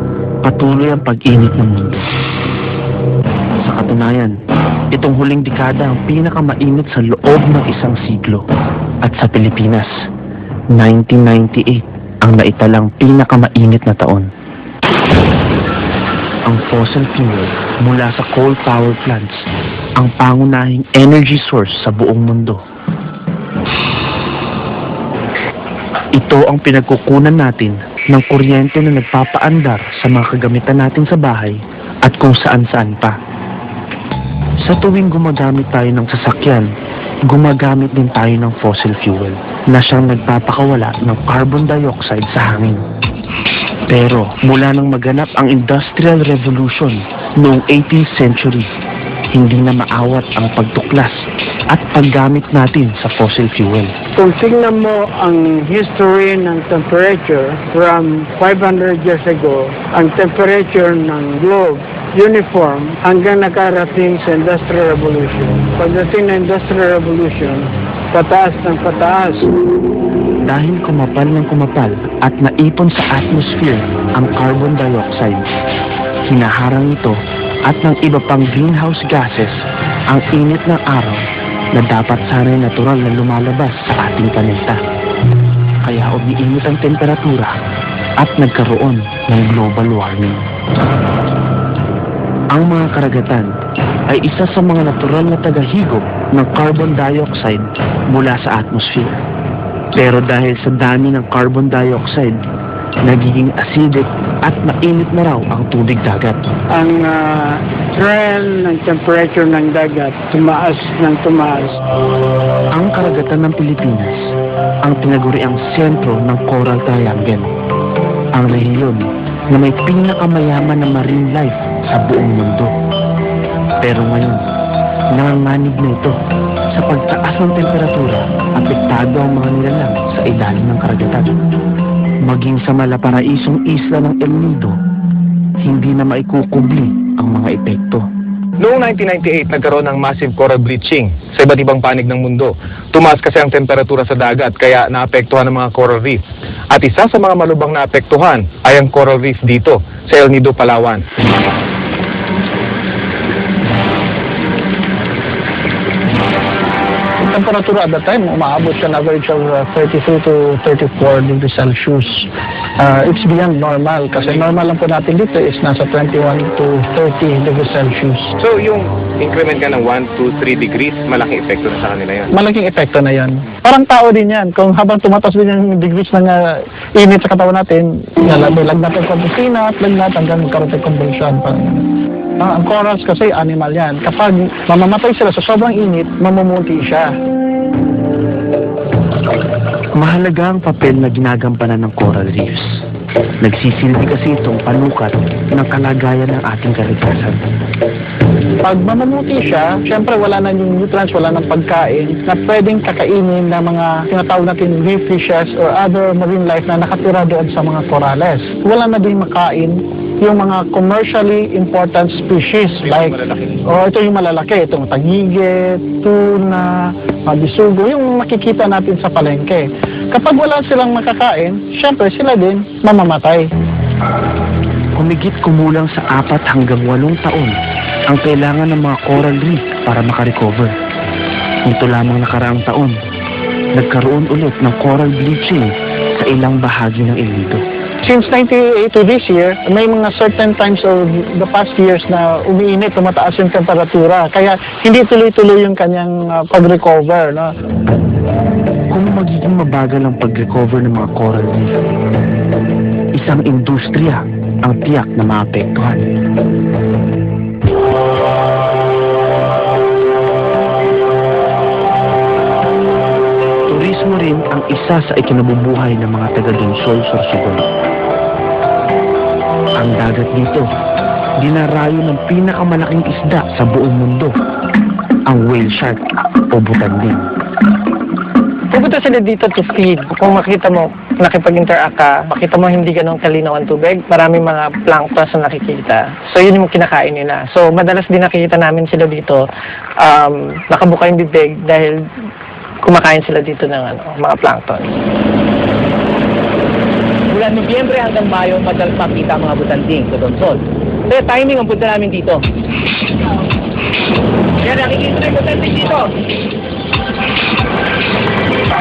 patuloy ang pag-init ng mundo. Sa katunayan, itong huling dekada ang pinakamainit sa loob ng isang siglo. At sa Pilipinas, 1998 ang naitalang pinakamainit na taon. Ang fossil fuel mula sa coal power plants ang pangunahing energy source sa buong mundo. Ito ang pinagkukunan natin ng kuryente na nagpapaandar sa mga kagamitan natin sa bahay at kung saan-saan pa. Sa tuwing gumagamit tayo ng sasakyan, gumagamit din tayo ng fossil fuel na siyang nagpapakawala ng carbon dioxide sa hangin. Pero mula nang maganap ang Industrial Revolution noong 18th century, hindi na maawat ang pagtuklas at paggamit natin sa fossil fuel. Kung tingnan mo ang history ng temperature from 500 years ago, ang temperature ng globe uniform hanggang nakarating sa Industrial Revolution. Pagdating ng Industrial Revolution, pataas ng pataas. Dahil kumapal ng kumapal at naipon sa atmosphere ang carbon dioxide, hinaharang ito at ng iba pang greenhouse gases ang init ng araw na dapat sana'y natural na lumalabas sa ating planeta. Kaya umiinit ang temperatura at nagkaroon ng global warming. Ang mga karagatan ay isa sa mga natural na tagahigop ng carbon dioxide mula sa atmosphere. Pero dahil sa dami ng carbon dioxide, nagiging acidic at mainit na raw ang tubig dagat. Ang ah, trend ng temperature ng dagat tumaas ng tumaas. Ang karagatan ng Pilipinas ang tinaguriang sentro ng Coral Triangle. Ang rehiyon na may pinakamayaman na marine life sa buong mundo. Pero ngayon, nanganganib na ito sa pagtaas ng temperatura, apektado ang mga nilalang sa ilalim ng karagatan. Maging sa malaparaisong isla ng El Nido, hindi na maikukubli ang mga epekto. Noong 1998, nagkaroon ng massive coral bleaching sa iba't ibang panig ng mundo. Tumaas kasi ang temperatura sa dagat kaya naapektuhan ang mga coral reef. At isa sa mga malubang naapektuhan ay ang coral reef dito sa El Nido, Palawan. Yung temperature at that time, umaabot siya ng average of uh, 32 to 34 degrees Celsius. Uh, it's beyond normal kasi normal lang po natin dito is nasa 21 to 30 degrees Celsius. So yung increment ka ng 1 to 3 degrees, malaking epekto na sa kanila yan. Malaking epekto na yan. Parang tao din yan. Kung habang tumataas din yung degrees ng uh, init sa katawan natin, lalagay lagnat ang kontrasina at lagnat hanggang magkaroon ng convulsion. Parang Ah, ang corals kasi animal yan. Kapag mamamatay sila sa sobrang init, mamumuti siya. Mahalaga ang papel na ginagampanan ng coral reefs. Nagsisilbi kasi itong panukat ng kalagayan ng ating kalikasan. Pag mamamuti siya, syempre wala na yung nutrients, wala nang pagkain na pwedeng kakainin ng mga tinatawag natin reef fishes or other marine life na nakatira doon sa mga corales. Wala na din makain yung mga commercially important species like oh, ito yung malalaki, itong tagige, tuna, mabisugo, yung makikita natin sa palengke. Kapag wala silang makakain, syempre sila din mamamatay. Humigit kumulang sa apat hanggang walong taon ang kailangan ng mga coral reef para makarecover. Nito lamang nakaraang taon, nagkaroon ulit ng coral bleaching sa ilang bahagi ng El Nido. Since 1988 to this year, may mga certain times of the past years na umiinit, tumataas yung temperatura. Kaya hindi tuloy-tuloy yung kanyang uh, pag-recover. No? Kung magiging mabagal ang pag-recover ng mga coral reef, isang industriya ang tiyak na maapektuhan. Turismo rin ang isa sa ikinabubuhay ng mga taga-Donsol, Sorsogon. Ang dagat dito, dinarayo ng pinakamalaking isda sa buong mundo, ang whale shark o butanding. Pupunta sila dito to feed. Kung makita mo, nakipag-interact ka, makita mo hindi ganun kalinaw ang tubig, maraming mga planktons na nakikita. So, yun yung kinakain nila. So, madalas din nakikita namin sila dito, um, nakabuka yung bibig dahil kumakain sila dito ng ano, mga plankton. Mula Nobyembre hanggang Mayo, madalas makita mga butanding sa Donsol. Kaya timing ang punta namin dito. Yan, nakikita na yung butanding dito.